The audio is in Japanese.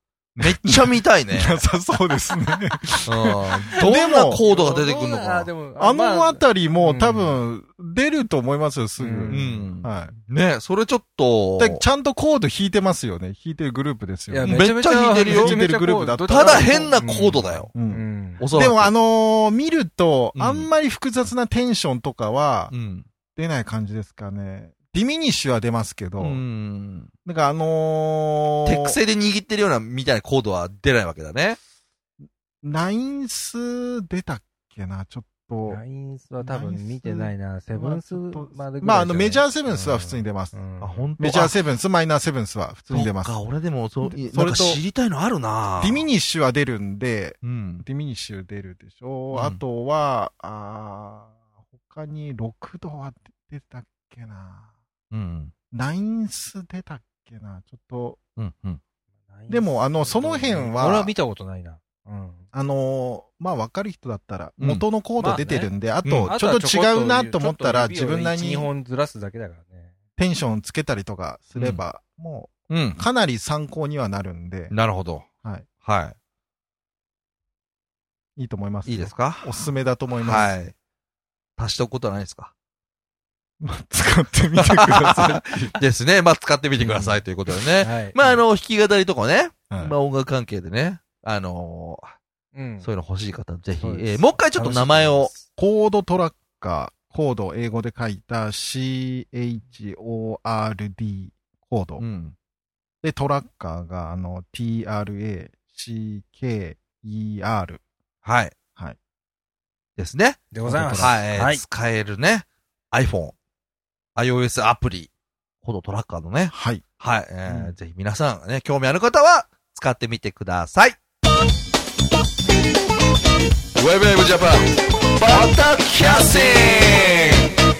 めっちゃ見たい ね。なさそうです うね。んどんなコードが出てくるのかでもあのあたりもまあ多分出ると思いますよ、すぐ。ううんんはい。な。ね、それちょっと、でちゃんとコード弾いてますよね。弾いてるグループですいよやね。めっちゃ弾いてるよめちゃ弾いてめちゃるグループだったただ変なコードだ。よ。ううんん。おそらく。でもあのー見ると、うんあんまり複雑なテンションとかはうん、出ない感じですかね。ディミニッシュは出ますけど、うん。なんかあの手ー癖で握ってるような、みたいなコードは出ないわけだね。ナインス出たっけな、ちょっと。ラインスは多分見てないな。セブンスまでぐらいじゃないまああのメジャーセブンスは普通に出ます。うんあ、ほんとメジャースセブンス、マイナーセブンスは普通に出ます。そっか、俺でも、そう、いそなんれかと知りたいのあるなディミニッシュは出るんで、うん。ディミニッシュ出るでしうょ、んあとは、あー他に6度は出たっけな。うん。ナインス出たっけな。ちょっと、うん。うん。でもあのその辺は俺は見たことないな。うん。あのーまあ、わかる人だったら、うん元のコード出てるんで、あうんと、ちょっと違うなと思ったら、あと自はちょっと分なりに指を1 2本ずらすだけだからね。テンションつけたりとかすれば、もうんう、。かなり参考にはなるんで、なるほど。はい。はいいと思います。い。いいですかおすすめだと思います。はい。足しておくことはないですかまあ使ってみてくださ ですね。まあ、使ってみてくださいということでね。はい。まあ、あ、の、弾き語りとかね。い。はいまあ、音楽関係でね。あのうんー、そういうの欲しい方、ぜひ。そうですえーもう一回ちょっと名前を。。コードトラッカー、コードを英語で書いた CHORD コード。うん。で、トラッカーがあの TRACKER。はい。はい。ですね。でございます。はいえー。はい。使えるね。iPhone、iOS アプリ、ほどトラッカーのね。はい。はい。えーうんぜひ皆さんね、興味ある方は使ってみてください。ウェブウェブジャパン、バタキャステ